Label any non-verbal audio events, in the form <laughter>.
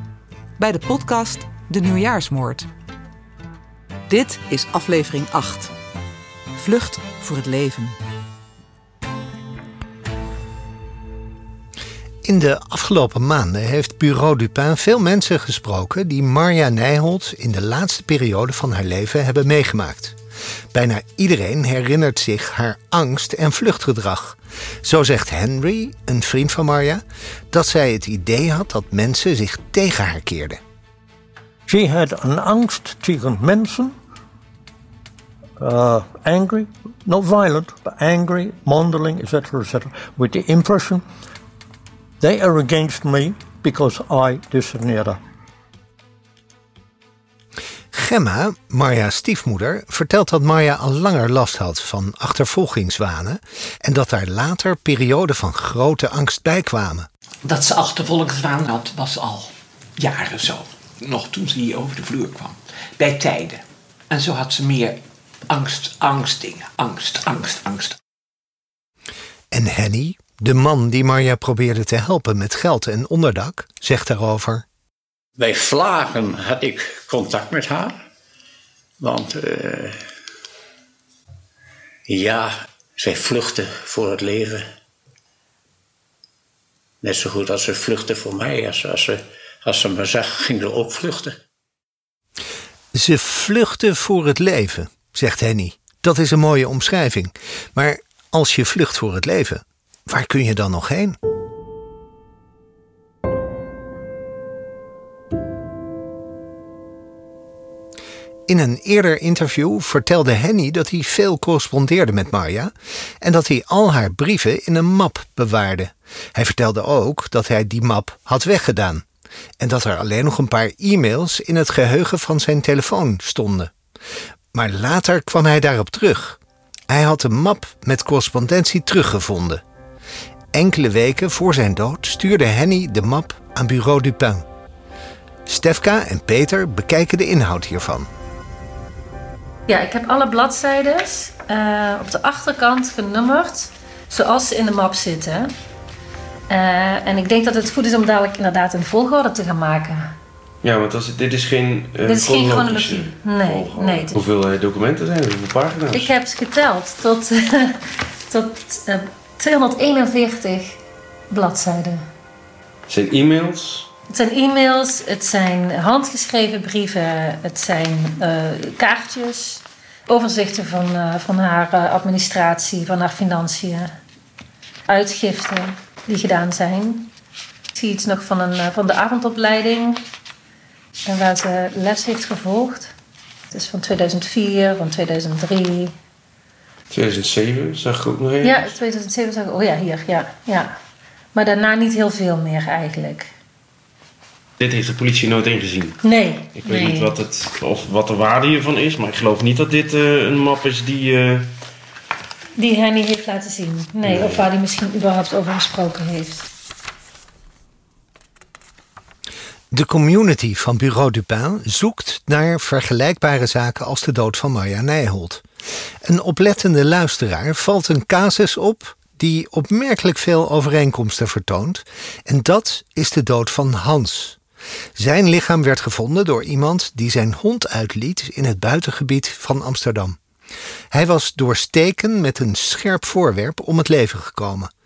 bij de podcast De Nieuwjaarsmoord. Dit is aflevering 8. Vlucht voor het leven. In de afgelopen maanden heeft Bureau Dupin veel mensen gesproken die Marja Nijholt in de laatste periode van haar leven hebben meegemaakt. Bijna iedereen herinnert zich haar angst en vluchtgedrag. Zo zegt Henry, een vriend van Marja, dat zij het idee had dat mensen zich tegen haar keerden. She had een angst tegen mensen. Uh, angry, not violent, but angry, mondeling, etc., etc., with the impression they are against me because I discerneerde. Gemma, Marja's stiefmoeder, vertelt dat Marja al langer last had van achtervolgingswanen en dat daar later perioden van grote angst bij kwamen. Dat ze achtervolgingswaan had, was al jaren zo. Nog toen ze hier over de vloer kwam. Bij tijden. En zo had ze meer angst, angstdingen. Angst, angst, angst. En Henny, de man die Marja probeerde te helpen met geld en onderdak, zegt daarover. Bij vlagen had ik contact met haar. Want uh, ja, zij vluchtte voor het leven. Net zo goed als ze vluchtte voor mij. Als, ze, als ze me zag, ging ze ook vluchten. Ze vluchtte voor het leven, zegt Henny. Dat is een mooie omschrijving. Maar als je vlucht voor het leven, waar kun je dan nog heen? In een eerder interview vertelde Henny dat hij veel correspondeerde met Marja en dat hij al haar brieven in een map bewaarde. Hij vertelde ook dat hij die map had weggedaan en dat er alleen nog een paar e-mails in het geheugen van zijn telefoon stonden. Maar later kwam hij daarop terug. Hij had de map met correspondentie teruggevonden. Enkele weken voor zijn dood stuurde Henny de map aan Bureau Dupin. Stefka en Peter bekijken de inhoud hiervan. Ja, ik heb alle bladzijden uh, op de achterkant genummerd zoals ze in de map zitten. Uh, en ik denk dat het goed is om dadelijk inderdaad een volgorde te gaan maken. Ja, want als, dit is geen uh, Dit is geen chronologie. Nee, nee. Hoeveel documenten zijn er? Hoeveel pagina's? Ik heb ze geteld tot, <laughs> tot 241 bladzijden. Het zijn e-mails? Het zijn e-mails, het zijn handgeschreven brieven, het zijn uh, kaartjes, overzichten van, uh, van haar uh, administratie, van haar financiën, uitgiften die gedaan zijn. Ik zie iets nog van, een, van de avondopleiding en waar ze les heeft gevolgd. Het is van 2004, van 2003. 2007 zag ik ook nog even. Ja, 2007 zag ik. Oh ja, hier, ja, ja. Maar daarna niet heel veel meer eigenlijk. Dit heeft de politie nooit ingezien. Nee. Ik weet niet wat, het, of wat de waarde hiervan is, maar ik geloof niet dat dit uh, een map is die. Uh... Die Henny heeft laten zien. Nee, nee, of waar hij misschien überhaupt over gesproken heeft. De community van Bureau Dupin zoekt naar vergelijkbare zaken als de dood van Marja Nijholt. Een oplettende luisteraar valt een casus op die opmerkelijk veel overeenkomsten vertoont, en dat is de dood van Hans. Zijn lichaam werd gevonden door iemand die zijn hond uitliet in het buitengebied van Amsterdam. Hij was door steken met een scherp voorwerp om het leven gekomen.